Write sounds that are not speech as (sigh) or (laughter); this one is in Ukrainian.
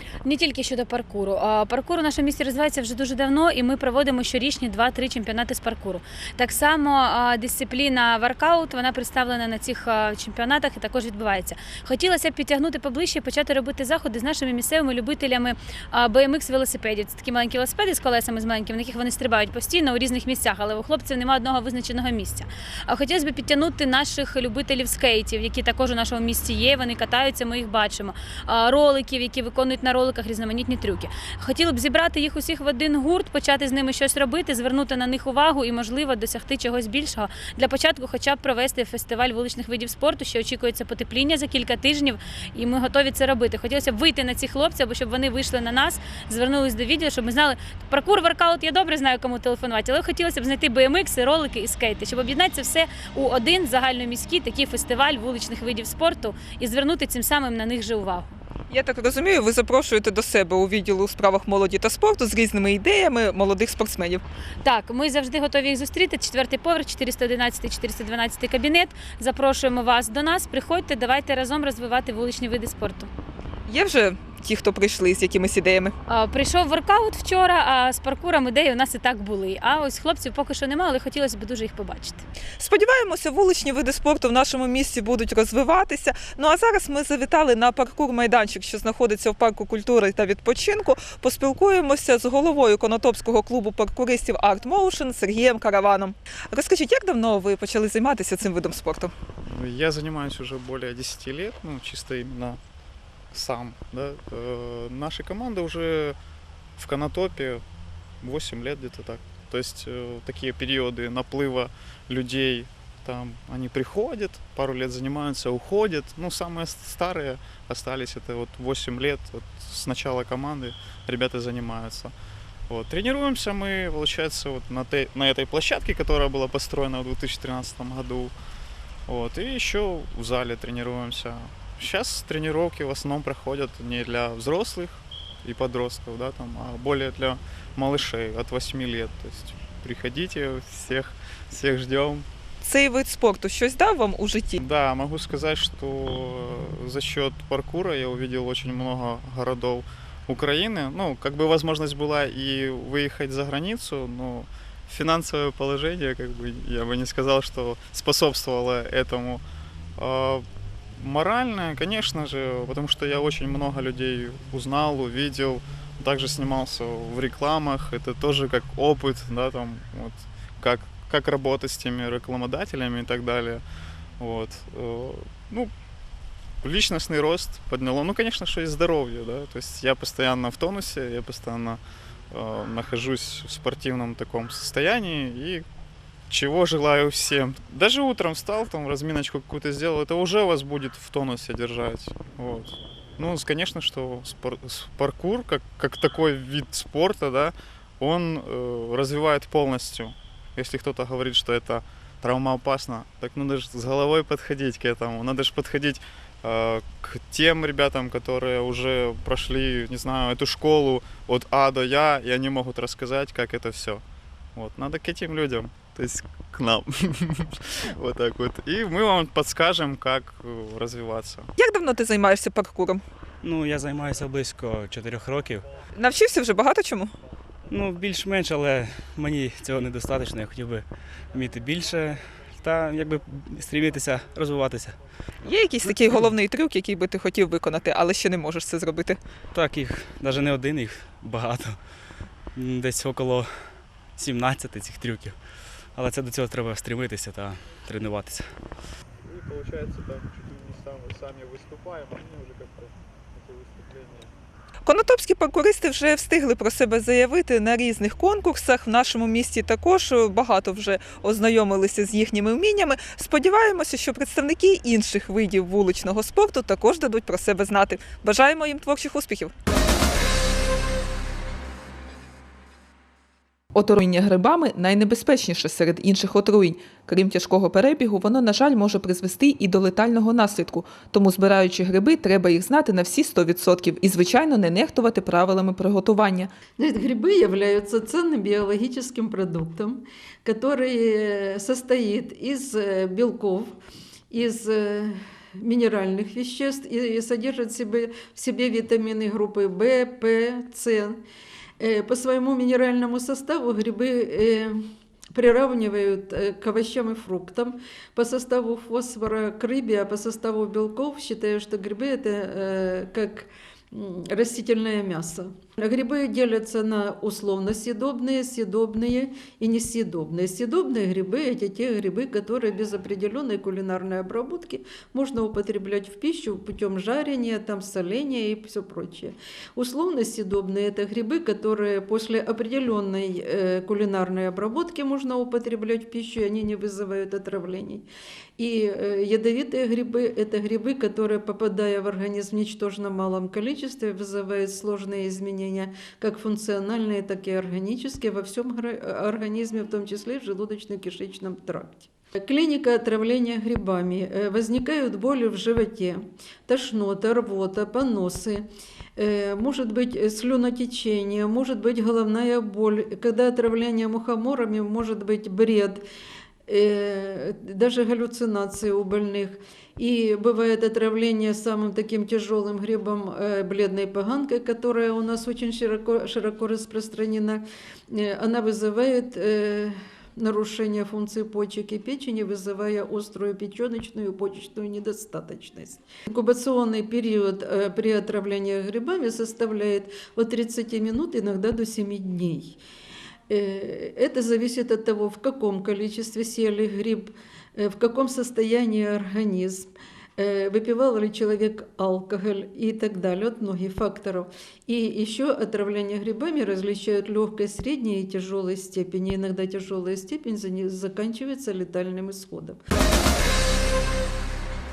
Не тільки щодо паркуру. Паркур у нашому місті розвивається вже дуже давно, і ми проводимо щорічні 2-3 чемпіонати з паркуру. Так само дисципліна воркаут вона представлена на цих чемпіонатах і також відбувається. Хотілося б підтягнути поближче і почати робити заходи з нашими місцевими любителями BMX велосипедів. Це такі маленькі велосипеди з колесами з маленькими, на яких вони стрибають постійно у різних місцях, але у хлопців немає одного визначеного місця. Хотілося б підтягнути наших любителів скейтів, які також у нашому місті є. Вони катаються, ми їх бачимо. Роликів, які виконують на роликах різноманітні трюки. Хотіли б зібрати їх усіх в один гурт, почати з ними щось робити, звернути на них увагу і, можливо, досягти чогось більшого. Для початку, хоча б провести фестиваль вуличних видів спорту, що очікується потепління за кілька тижнів, і ми готові це робити. Хотілося б вийти на ці хлопці, або щоб вони вийшли на нас, звернулись до відео, щоб ми знали, паркур, воркаут, я добре знаю, кому телефонувати, але хотілося б знайти BMX, ролики і скейти, щоб об'єднати це все у один загальноміський такий фестиваль вуличних видів спорту і звернути цим самим на них же увагу. Я так розумію, ви запрошуєте до себе у відділ у справах молоді та спорту з різними ідеями молодих спортсменів. Так, ми завжди готові їх зустріти. Четвертий поверх, 411, 412 кабінет. Запрошуємо вас до нас. Приходьте, давайте разом розвивати вуличні види спорту. Є вже ті, хто прийшли з якимись ідеями. А, Прийшов воркаут вчора, а з паркуром ідеї у нас і так були. А ось хлопців поки що немає, але хотілося б дуже їх побачити. Сподіваємося, вуличні види спорту в нашому місті будуть розвиватися. Ну а зараз ми завітали на паркур майданчик, що знаходиться в парку культури та відпочинку. Поспілкуємося з головою Конотопського клубу паркуристів Art Motion Сергієм Караваном. Розкажіть, як давно ви почали займатися цим видом спорту? Я занимаюсь уже более 10 лет, ну, чисто именно сам, да. Э, Наши команды уже в Конотопе 8 лет где-то так. То есть э, такие периоды наплыва людей, там они приходят, пару лет занимаются, уходят. Ну, самые старые остались, это вот 8 лет вот с начала команды ребята занимаются. Вот. Тренируемся мы, получается, вот на, те- на этой площадке, которая была построена в 2013 году. Вот, и еще в зале тренируемся. Сейчас тренировки в основном проходят не для взрослых и подростков, да, там, а более для малышей от 8 лет. То есть приходите, всех, всех ждем. Цей вид спорту щось дав вам у житті? Да, могу сказать, что за счет паркура я увидел очень много городов Украины. Ну, как бы возможность была и выехать за границу, но финансовое положение, как бы, я бы не сказал, что способствовало этому. Моральное, конечно же, потому что я очень много людей узнал, увидел, также снимался в рекламах, это тоже как опыт, да, там, вот, как, как работать с теми рекламодателями и так далее. Вот. э, Ну, личностный рост подняло. Ну, конечно, что и здоровье, да. То есть я постоянно в тонусе, я постоянно э, нахожусь в спортивном таком состоянии и чего желаю всем. Даже утром встал, там разминочку какую-то сделал, это уже вас будет в тонусе держать. Вот. Ну, конечно, что спор- паркур, как, как такой вид спорта, да, он э, развивает полностью. Если кто-то говорит, что это травмоопасно, так надо же с головой подходить к этому. Надо же подходить э, к тем ребятам, которые уже прошли, не знаю, эту школу от А до Я, и они могут рассказать, как это все. Вот, надо к этим людям, то есть к нам. (laughs) Вот так вот. И мы вам подскажем, как э, развиваться. Як давно ти займаєшся паркуром? Ну, я займаюся близько 4 років. Навчився вже багато чому? Ну, більш-менш, але мені цього недостатньо. Я хотів би вміти більше та якби стрімітися, розвиватися. Є якийсь такий головний трюк, який би ти хотів виконати, але ще не можеш це зробити. Так, їх навіть не один, їх багато. Десь около 17 цих трюків. Але це до цього треба стремитися та тренуватися. Ну, і виходить, там чуть ли не самі, самі виступаємо, а мені вже як-то ці виступлення. Конотопські паркуристи вже встигли про себе заявити на різних конкурсах. В нашому місті також багато вже ознайомилися з їхніми вміннями. Сподіваємося, що представники інших видів вуличного спорту також дадуть про себе знати. Бажаємо їм творчих успіхів. Отруєння грибами найнебезпечніше серед інших отруєнь. Крім тяжкого перебігу, воно, на жаль, може призвести і до летального наслідку. Тому, збираючи гриби, треба їх знати на всі 100% і, звичайно, не нехтувати правилами приготування. Гриби є цінним біологічним продуктом, який е, состоїть із е, білків, із е, минеральных веществ и содержит в собі в себе витамины группы В, П, С. Э, по своему минеральному составу грибы э, приравнивают э, к овощам и фруктам. По составу фосфора к рыбе, а по составу белков считаю, что грибы это как растительное мясо. Грибы делятся на условно съедобные, съедобные и несъедобные. Съедобные грибы – это те грибы, которые без определенной кулинарной обработки можно употреблять в пищу путем жарения, там, соления и все прочее. Условно съедобные – это грибы, которые после определенной э, кулинарной обработки можно употреблять в пищу, и они не вызывают отравлений. И э, ядовитые грибы – это грибы, которые, попадая в организм в ничтожно малом количестве, вызывают сложные изменения, как функциональные, так и органические, во всем гра- организме, в том числе и в желудочно-кишечном тракте. Клиника отравления грибами. Э, Возникают боли в животе, тошнота, рвота, поносы, э, может быть э, слюнотечение, может быть головная боль. Когда отравление мухоморами, может быть бред, э, даже галлюцинации у больных. И бывает отравление самым таким тяжелым грибом э, бледной поганкой, которая у нас очень широко, широко распространена. Э, Она вызывает э, нарушение функции почек и печени, вызывая острую печеночную и почечную недостаточность. Инкубационный период э, при отравлении грибами составляет от 30 минут, иногда до 7 дней. Э, это зависит от того, в каком количестве съели гриб, э, в каком состоянии организм, э, выпивал ли человек алкоголь и так далее, от многих факторов. И еще отравление грибами различают легкой, средней и тяжелой степени. Иногда тяжелая степень заканчивается летальным исходом.